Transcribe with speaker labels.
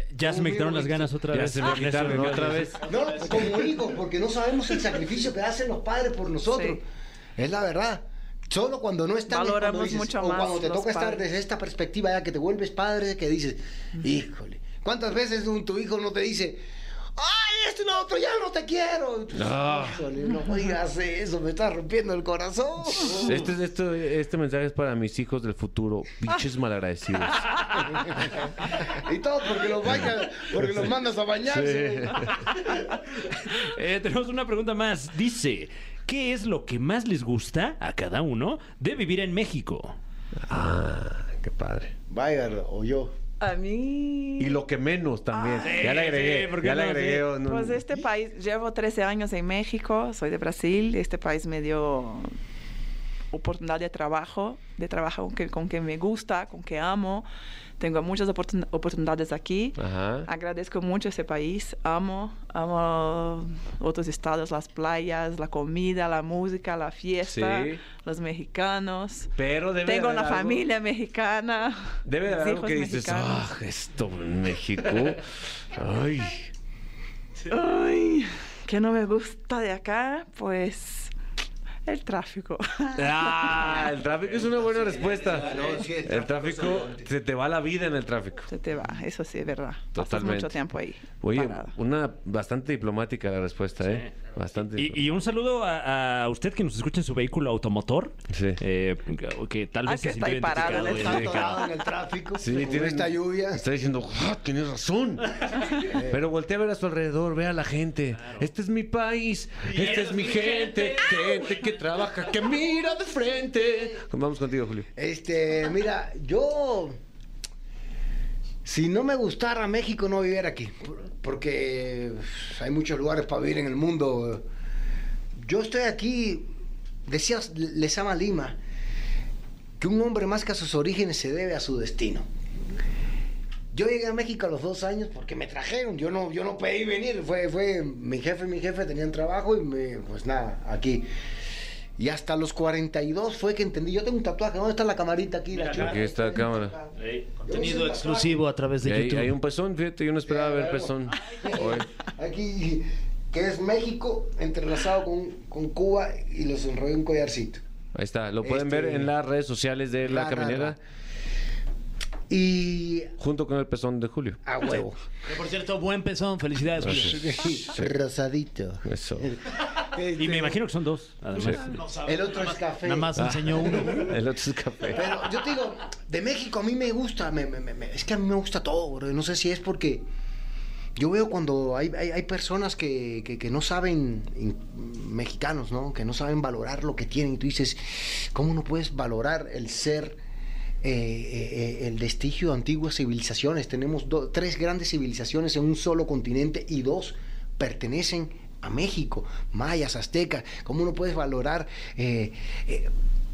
Speaker 1: Ya se me quitaron las ganas otra
Speaker 2: Ya
Speaker 1: vez.
Speaker 2: se me quitaron otra vez.
Speaker 3: No, como hijos, porque no sabemos el sacrificio que hacen los padres por nosotros.
Speaker 4: Sí.
Speaker 3: Es la verdad. Solo cuando no están
Speaker 4: Valoramos
Speaker 3: dices,
Speaker 4: mucho
Speaker 3: o
Speaker 4: más
Speaker 3: cuando te toca estar desde esta perspectiva ya que te vuelves padre, que dices, híjole, ¿cuántas veces un- tu hijo no te dice, ay, esto y lo otro, ya no te quiero? Híjole, no digas eso, me estás rompiendo el corazón.
Speaker 2: Este, este, este mensaje es para mis hijos del futuro, bichos malagradecidos.
Speaker 3: y todo porque los bañas, porque los mandas a bañarse.
Speaker 1: Eh, tenemos una pregunta más. Dice, ¿qué es lo que más les gusta a cada uno de vivir en México?
Speaker 2: Ah, qué padre.
Speaker 3: Vaya, o yo.
Speaker 4: A mí...
Speaker 2: Y lo que menos también. ya le agregué,
Speaker 1: sí, ¿por qué
Speaker 2: ya le
Speaker 1: no?
Speaker 2: agregué.
Speaker 1: Sí.
Speaker 2: no,
Speaker 4: Pues este país, llevo 13 años en México, soy de Brasil, este país me dio oportunidad de trabajo, de trabajo con que, con que me gusta, con que amo. Tengo muchas oportun- oportunidades aquí.
Speaker 2: Ajá.
Speaker 4: Agradezco mucho ese país, amo, amo otros estados, las playas, la comida, la música, la fiesta,
Speaker 2: Sí.
Speaker 4: los mexicanos.
Speaker 2: Pero debe
Speaker 4: Tengo una
Speaker 2: algo-
Speaker 4: familia mexicana.
Speaker 2: Debe de haber algo que dices, ah, esto en México. Ay.
Speaker 4: Ay, ¿qué no me gusta de acá? Pues el tráfico.
Speaker 2: Ah, el tráfico es una buena respuesta.
Speaker 3: No, sí, el
Speaker 2: tráfico, se te va la vida en el tráfico.
Speaker 4: Se te va, eso sí es verdad. Pasas
Speaker 2: Totalmente.
Speaker 4: mucho tiempo ahí.
Speaker 2: Oye,
Speaker 4: parado.
Speaker 2: una bastante diplomática la respuesta, ¿eh? Bastante.
Speaker 1: Y, y un saludo a, a usted que nos escucha en su vehículo automotor.
Speaker 2: Sí.
Speaker 1: eh, que- que tal
Speaker 4: Ah,
Speaker 1: vez
Speaker 4: que
Speaker 1: se
Speaker 4: está ahí
Speaker 1: sintió
Speaker 4: parado en el
Speaker 1: identificado.
Speaker 3: Está
Speaker 4: tráfico.
Speaker 3: atorado en el tráfico.
Speaker 2: Sí,
Speaker 3: con
Speaker 2: tiene
Speaker 3: esta lluvia.
Speaker 2: Está diciendo, ah, tienes razón. Pero voltea a ver a su alrededor, ve a la gente. Este es mi país, esta es mi gente, gente que trabaja, que mira de frente. Vamos contigo, Julio.
Speaker 3: Este, mira, yo. Si no me gustara México, no viviera aquí. Por- Porque hay muchos lugares para vivir en el mundo. Yo estoy aquí, decía Lezama Lima, que un hombre más que a sus orígenes se debe a su destino. Yo llegué a México a los dos años porque me trajeron. Yo no, yo no pedí venir. Fue, fue mi jefe y mi jefe tenían trabajo y me, pues nada, aquí. Y hasta los 42 fue que entendí. Yo tengo un tatuaje. ¿Dónde está la camarita aquí? La?
Speaker 2: Aquí está la cámara.
Speaker 5: Contenido exclusivo a través de
Speaker 2: hay,
Speaker 5: YouTube.
Speaker 2: hay un pezón, fíjate, yo no esperaba ver pezón. Hoy.
Speaker 3: Aquí, que es México entrelazado con, con Cuba y los enrollé un collarcito.
Speaker 2: Ahí está, lo pueden
Speaker 3: Este-
Speaker 2: ver en las redes sociales de La
Speaker 3: ra,
Speaker 2: Caminera,
Speaker 3: ra. Y
Speaker 2: junto con el pezón de Julio.
Speaker 3: a huevo.
Speaker 5: Que, por cierto, buen pezón. Felicidades, Julio.
Speaker 3: Rosadito.
Speaker 2: Eso.
Speaker 1: Y me imagino que son dos, además.
Speaker 3: El otro es café.
Speaker 1: Nada más enseñó uno.
Speaker 2: El otro es café.
Speaker 3: Pero yo te digo, de México a mí me gusta, me- me- me- es que a mí me gusta todo, bro. No sé si es porque yo veo cuando hay, hay, hay personas que, que- que no saben, in- mexicanos, ¿no? Que no saben valorar lo que tienen. Y tú dices, ¿cómo no puedes valorar el ser, eh, eh, eh, el vestigio de antiguas civilizaciones? Tenemos do- tres grandes civilizaciones en un solo continente y dos pertenecen a México, mayas, aztecas. ¿Cómo no puedes valorar eh, eh,